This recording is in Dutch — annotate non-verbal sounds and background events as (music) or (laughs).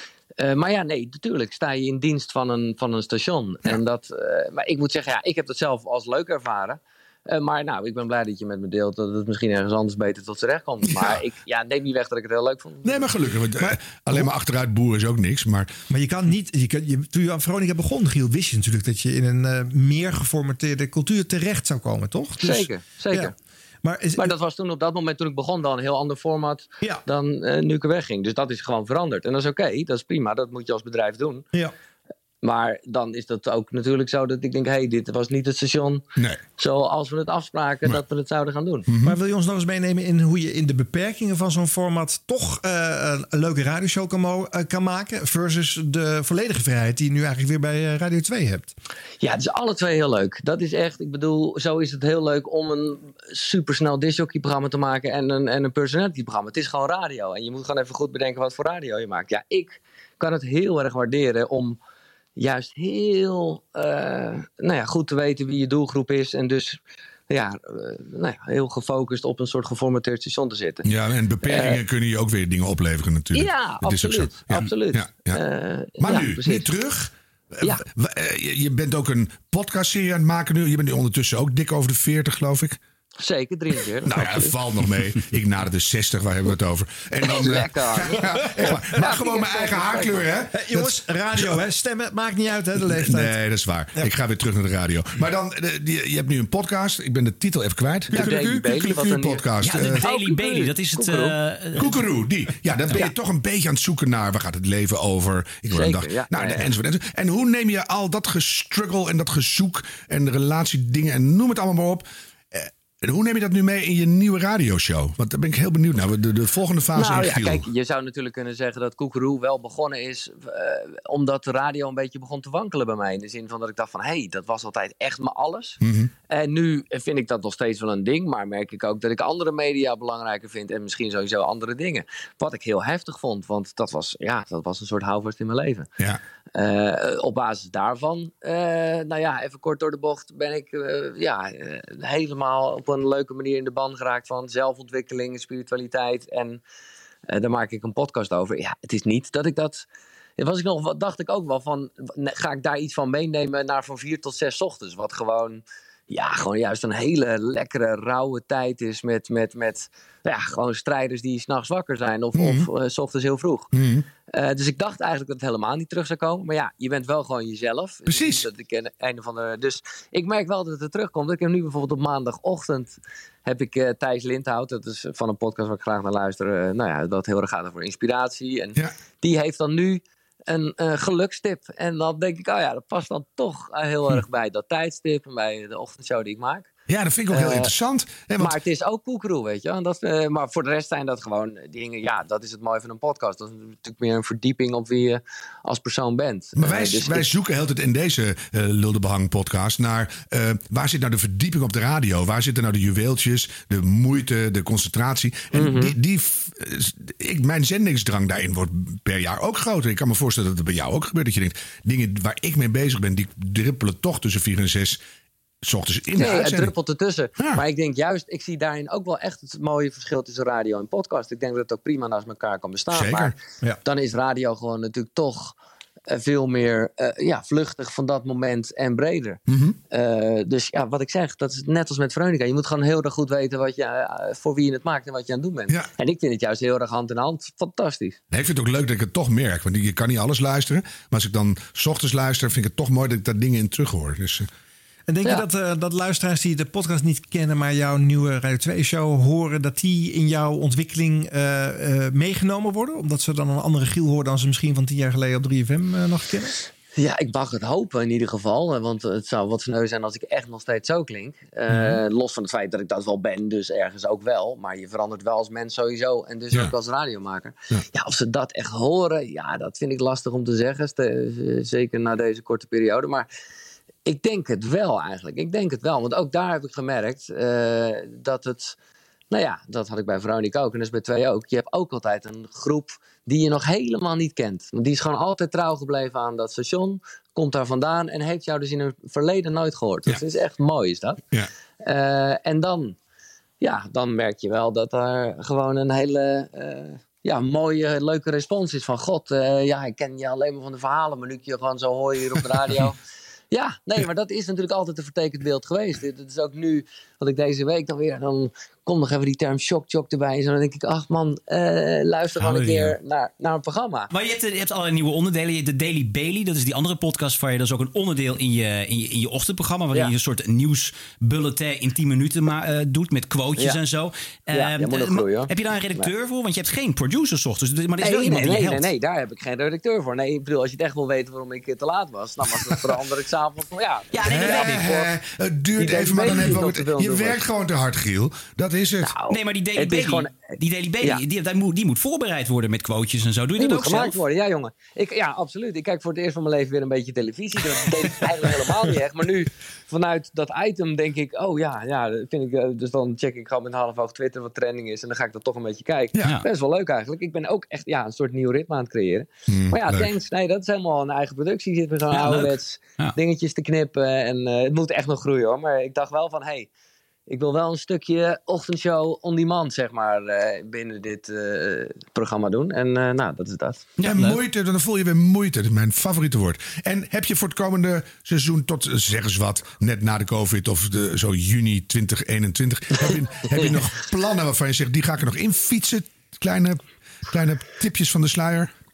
Eh, maar ja, nee, natuurlijk sta je in dienst van een, van een station. En dat, eh, maar ik moet zeggen, ja, ik heb dat zelf als leuk ervaren. Eh, maar nou, ik ben blij dat je met me deelt dat het misschien ergens anders beter tot z'n recht komt. Maar ik ja, neem niet weg dat ik het heel leuk vond. Nee, maar gelukkig. Want, eh, alleen maar achteruit boeren is ook niks. Maar Maar je kan niet. Je kan, je, toen je aan Veronica begon, Giel, wist je natuurlijk dat je in een eh, meer geformateerde cultuur terecht zou komen, toch? Dus- zeker, zeker. ja. Maar, is, Maar dat was toen op dat moment toen ik begon dan een heel ander format dan eh, nu ik er wegging. Dus dat is gewoon veranderd. En dat is oké, dat is prima. Dat moet je als bedrijf doen. Ja. Maar dan is dat ook natuurlijk zo dat ik denk... hé, hey, dit was niet het station Nee. zoals we het afspraken dat we het zouden gaan doen. Maar wil je ons nog eens meenemen in hoe je in de beperkingen van zo'n format toch eh, een, leuke radioshow kan, eh, kan maken versus de volledige vrijheid die je nu eigenlijk weer bij eh, Radio 2 hebt? Ja, het is alle twee heel leuk. Dat is echt, ik bedoel, zo is het heel leuk om een supersnel disjockey-programma te maken en een, en een personality-programma. Het is gewoon radio. En je moet gewoon even goed bedenken wat voor radio je maakt. Ja, ik kan het heel erg waarderen om juist heel eh, nou ja, goed te weten wie je doelgroep is. En dus ja, eh, nou ja, heel gefocust op een soort geformateerd station te zitten. ja, en beperkingen Eh, kunnen je ook weer dingen opleveren natuurlijk. Ja, Dat is ook zo. absoluut. Ja, absoluut. ja, ja. Maar nu, nu terug. Ja. Je bent ook een podcastserie aan het maken nu. Je bent nu ondertussen ook dik over de 40, geloof ik. Zeker, 43. Nou ja, valt nog mee. (laughs) Ik nader de 60, waar hebben we het over? En dan, (laughs) eh, Lekker. (laughs) Ja, echt waar. Maar gewoon mijn eigen haarkleur, hè? Jongens, radio, hè? Stemmen maakt niet uit, hè? De leeftijd. Nee, dat is waar. Ik ga weer terug naar de radio. Maar dan, eh, die- je hebt nu een podcast. Ik ben de titel even kwijt. De Daily podcast. Ja, de Eh, Daily Bailey, dat is het... eh, eh, Koekeroe, die. Ja, dan ben je toch een beetje aan het zoeken naar waar gaat het leven over. Ik wil een Zeker, dag. ja. nou, Ja, ja. enzovoort, enzovoort. En hoe neem je al dat gestruggle en dat gezoek en de relatiedingen en noem het allemaal maar op. en hoe neem je dat nu mee in je nieuwe radioshow? Want daar ben ik heel benieuwd naar. De, de volgende fase Nou in ja, kijk, je zou natuurlijk kunnen zeggen dat Koekeroe wel begonnen is... eh, omdat de radio een beetje begon te wankelen bij mij. In de zin van dat ik dacht van, hé, hey, dat was altijd echt mijn alles. Mhm. En nu vind ik dat nog steeds wel een ding. Maar merk ik ook dat ik andere media belangrijker vind. En misschien sowieso andere dingen. Wat ik heel heftig vond. Want dat was, ja, dat was een soort houvast in mijn leven. Ja. Eh, op basis daarvan, eh, nou ja, even kort door de bocht, ben ik eh, ja, helemaal op een leuke manier in de ban geraakt van zelfontwikkeling, spiritualiteit. En daar maak ik een podcast over. Ja, het is niet dat ik dat. Was ik nog, dacht ik ook wel van, ga ik daar iets van meenemen naar van vier tot zes ochtends? Wat gewoon, ja, gewoon juist een hele lekkere, rauwe tijd is met, met, met ja, gewoon strijders die s'nachts wakker zijn of, of s ochtends heel vroeg. Mhm. Eh, dus ik dacht eigenlijk dat het helemaal niet terug zou komen. Maar ja, je bent wel gewoon jezelf. Precies. Dat ik een, een van de, dus ik merk wel dat het er terugkomt. Ik heb nu bijvoorbeeld op maandagochtend heb ik eh, Thijs Lindhout. Dat is van een podcast waar ik graag naar luister. nou ja, dat heel erg gaat over inspiratie. En die heeft dan nu een eh, gelukstip. En dan denk ik, oh ja, dat past dan toch eh, heel erg bij dat tijdstip. En bij de ochtendshow die ik maak. Ja, dat vind ik ook heel eh, interessant. Want... Maar het is ook koekeroe, weet je. Dat, eh, maar voor de rest zijn dat gewoon dingen. Ja, dat is het mooie van een podcast. Dat is natuurlijk meer een verdieping op wie je als persoon bent. Maar wij, eh, dus wij zoeken altijd in deze Lulde podcast naar waar zit nou de verdieping op de radio? Waar zitten nou de juweeltjes, de moeite, de concentratie? En mhm. die, die ik, mijn zendingsdrang daarin wordt per jaar ook groter. Ik kan me voorstellen dat het bij jou ook gebeurt. Dat je denkt, dingen waar ik mee bezig ben, die drippelen toch tussen 4 en 6 ochtends in de Nee, het druppelt ertussen. Maar ik denk juist, ik zie daarin ook wel echt het mooie verschil tussen radio en podcast. Ik denk dat het ook prima naast elkaar kan bestaan. Zeker, Maar ja. dan is radio gewoon natuurlijk toch eh, veel meer eh, ja, vluchtig van dat moment en breder. Mhm. Eh, dus ja, wat ik zeg, dat is net als met Veronica. Je moet gewoon heel erg goed weten wat je, voor wie je het maakt en wat je aan het doen bent. Ja. En ik vind het juist heel erg hand in hand. Fantastisch. Nee, ik vind het ook leuk dat ik het toch merk. Want je kan niet alles luisteren. Maar als ik dan 's ochtends luister, vind ik het toch mooi dat ik daar dingen in terug hoor. Dus, En denk je dat, eh, dat luisteraars die de podcast niet kennen, maar jouw nieuwe Radio 2-show horen, dat die in jouw ontwikkeling eh, eh, meegenomen worden? Omdat ze dan een andere Giel horen dan ze misschien van tien jaar geleden op 3FM eh, nog kennen? Ja, ik mag het hopen in ieder geval. Want het zou wat sneu zijn als ik echt nog steeds zo klink. Eh, Mhm. Los van het feit dat ik dat wel ben, dus ergens ook wel. Maar je verandert wel als mens sowieso. En dus Ja. ook als radiomaker. Ja. of ze dat echt horen, ja, dat vind ik lastig om te zeggen. Zeker na deze korte periode. Maar ik denk het wel eigenlijk. Ik denk het wel. Want ook daar heb ik gemerkt eh, dat het... Nou ja, dat had ik bij Veronica ook en dat is bij twee ook. Je hebt ook altijd een groep die je nog helemaal niet kent. Die is gewoon altijd trouw gebleven aan dat station, komt daar vandaan en heeft jou dus in het verleden nooit gehoord. Dus het is echt mooi, is dat. Ja. Eh, en dan, ja, dan merk je wel dat er gewoon een hele eh, ja, mooie, leuke respons is van... God, ja, ik ken je alleen maar van de verhalen, maar nu ik je gewoon zo hoor hier op de radio... (laughs) Ja, nee, maar dat is natuurlijk altijd een vertekend beeld geweest. Dit dit is ook nu, wat ik deze week dan weer, dan komt nog even die term shock shock erbij. En zo dan denk ik, ach man, eh, luister gewoon een keer naar, naar een programma. Maar je hebt, je hebt allerlei nieuwe onderdelen. Je hebt De Daily Bailey, dat is die andere podcast van je. Dat is ook een onderdeel in je, in je, in je ochtendprogramma. Waarin Ja. je een soort nieuwsbulletin in 10 minuten ma- eh, doet. Met quotes Ja. en zo. Ja, Eh, je moet nog maar groeien, hoor. Heb je daar een redacteur Nee. voor? Want je hebt geen producer 's ochtends. Dus- Maar er is wel Nee, iemand nee, die nee, helpt. nee, nee, daar heb ik geen redacteur voor. Nee, ik bedoel, als je het echt wil weten waarom ik te laat was, dan was het verander ik (laughs) s'avonds van ja. Ja, nee, voor- het duurt even, maar dan hebben we Je werkt gewoon te hard, Giel. Dat is het. Nee, maar die Daily gewoon- die, Daily Ja. die, die, moet, die moet voorbereid worden met quotejes en zo. Doe je Die dat moet ook gemaakt zelf? worden, ja jongen. Ik, ja, absoluut. Ik kijk voor het eerst van mijn leven weer een beetje televisie. Dat deed ik (laughs) eigenlijk helemaal niet echt. Maar nu, vanuit dat item denk ik, oh ja, ja dat vind ik, eh, dus dan check ik gewoon met een half oog Twitter wat trending is. En dan ga ik dat toch een beetje kijken. Ja. Best wel leuk eigenlijk. Ik ben ook echt ja, een soort nieuw ritme aan het creëren. Hmm, maar ja, leuk. thanks. Nee, dat is helemaal een eigen productie. Zit weer zo'n Ja, ouderwets Ja. dingetjes te knippen. En eh, het moet echt nog groeien hoor. Maar ik dacht wel van, hey, ik wil wel een stukje ochtendshow on demand, zeg maar, eh, binnen dit eh, programma doen. En eh, nou, dat is dat. Ja, moeite, dan voel je weer moeite. Dat is mijn favoriete woord. En heb je voor het komende seizoen tot, zeg eens wat, net na de COVID of de, zo juni 2021, (laughs) heb je, heb je nog plannen waarvan je zegt, die ga ik er nog in fietsen? Kleine, kleine tipjes van de sluier?